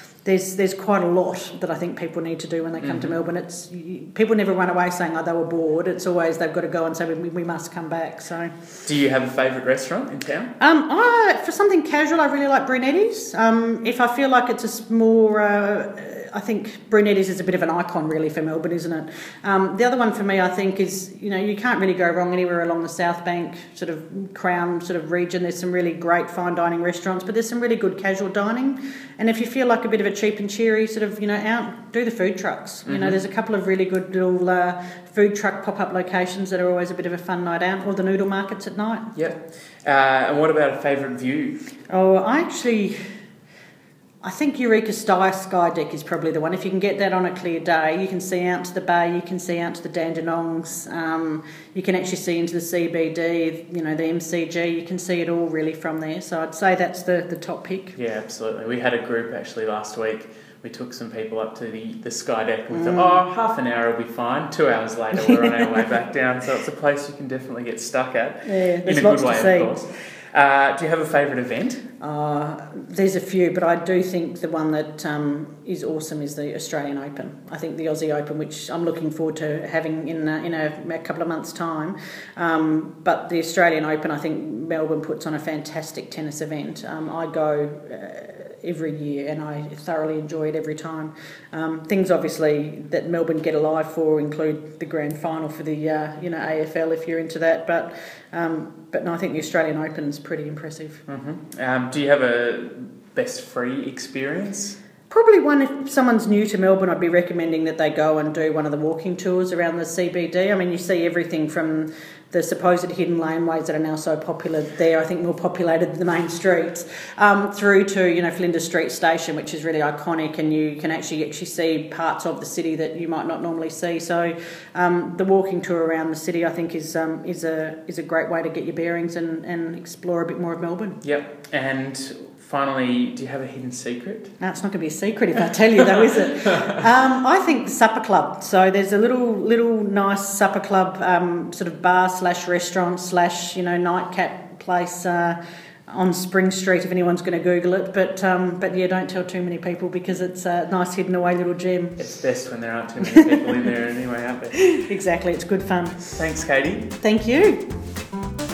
there's there's quite a lot that I think people need to do when they come mm-hmm. to Melbourne. It's people never run away saying oh they were bored. It's always they've got to go and say we, we must come back. So, do you have a favourite restaurant in town? Um, I, for something casual, I really like Brunetti's. Um, if I feel like it's a more uh, I think Brunetti's is a bit of an icon really for Melbourne, isn't it? Um, the other one for me, I think, is you know you can't really go wrong anywhere along the South Bank sort of Crown sort of region. There's some really great fine dining restaurants, but there's some really good casual dining. And if you feel like a bit of a cheap and cheery sort of you know out, do the food trucks. You mm-hmm. know, there's a couple of really good little uh, food truck pop up locations that are always a bit of a fun night out, or the noodle markets at night. Yep. Uh, and what about a favourite view? Oh, I actually. I think Eureka Sky, Sky Deck is probably the one. If you can get that on a clear day, you can see out to the bay, you can see out to the Dandenongs, um, you can actually see into the CBD, you know, the MCG, you can see it all really from there. So I'd say that's the, the top pick. Yeah, absolutely. We had a group actually last week. We took some people up to the, the Sky Deck and we mm. thought, oh, half an hour will be fine. Two hours later, we're on our way back down. So it's a place you can definitely get stuck at. Yeah, in a lots good way, to see. of course. Uh, do you have a favourite event? Uh, there's a few, but I do think the one that um, is awesome is the Australian Open. I think the Aussie Open, which I'm looking forward to having in a, in a, a couple of months' time. Um, but the Australian Open, I think Melbourne puts on a fantastic tennis event. Um, I go. Uh, every year, and I thoroughly enjoy it every time. Um, things obviously that Melbourne get alive for include the grand final for the uh, you know AFL if you're into that, but um, but no, I think the Australian Open is pretty impressive. Mm-hmm. Um, do you have a best free experience? Probably one, if someone's new to Melbourne, I'd be recommending that they go and do one of the walking tours around the CBD. I mean, you see everything from the supposed hidden laneways that are now so popular there, I think more populated than the main streets, um, through to, you know, Flinders Street Station, which is really iconic and you can actually actually see parts of the city that you might not normally see. So um, the walking tour around the city, I think, is um, is a is a great way to get your bearings and, and explore a bit more of Melbourne. Yep, and finally, do you have a hidden secret? No, it's not going to be a secret if I tell you, though, is it? Um, I think the supper club. So there's a little little nice supper club, um, sort of bar slash restaurant slash you know nightcap place. Uh, on Spring Street, if anyone's going to Google it, but um, but yeah, don't tell too many people because it's a nice hidden away little gem. It's best when there aren't too many people in there anyway, aren't there? Exactly, it's good fun. Thanks, Katie. Thank you.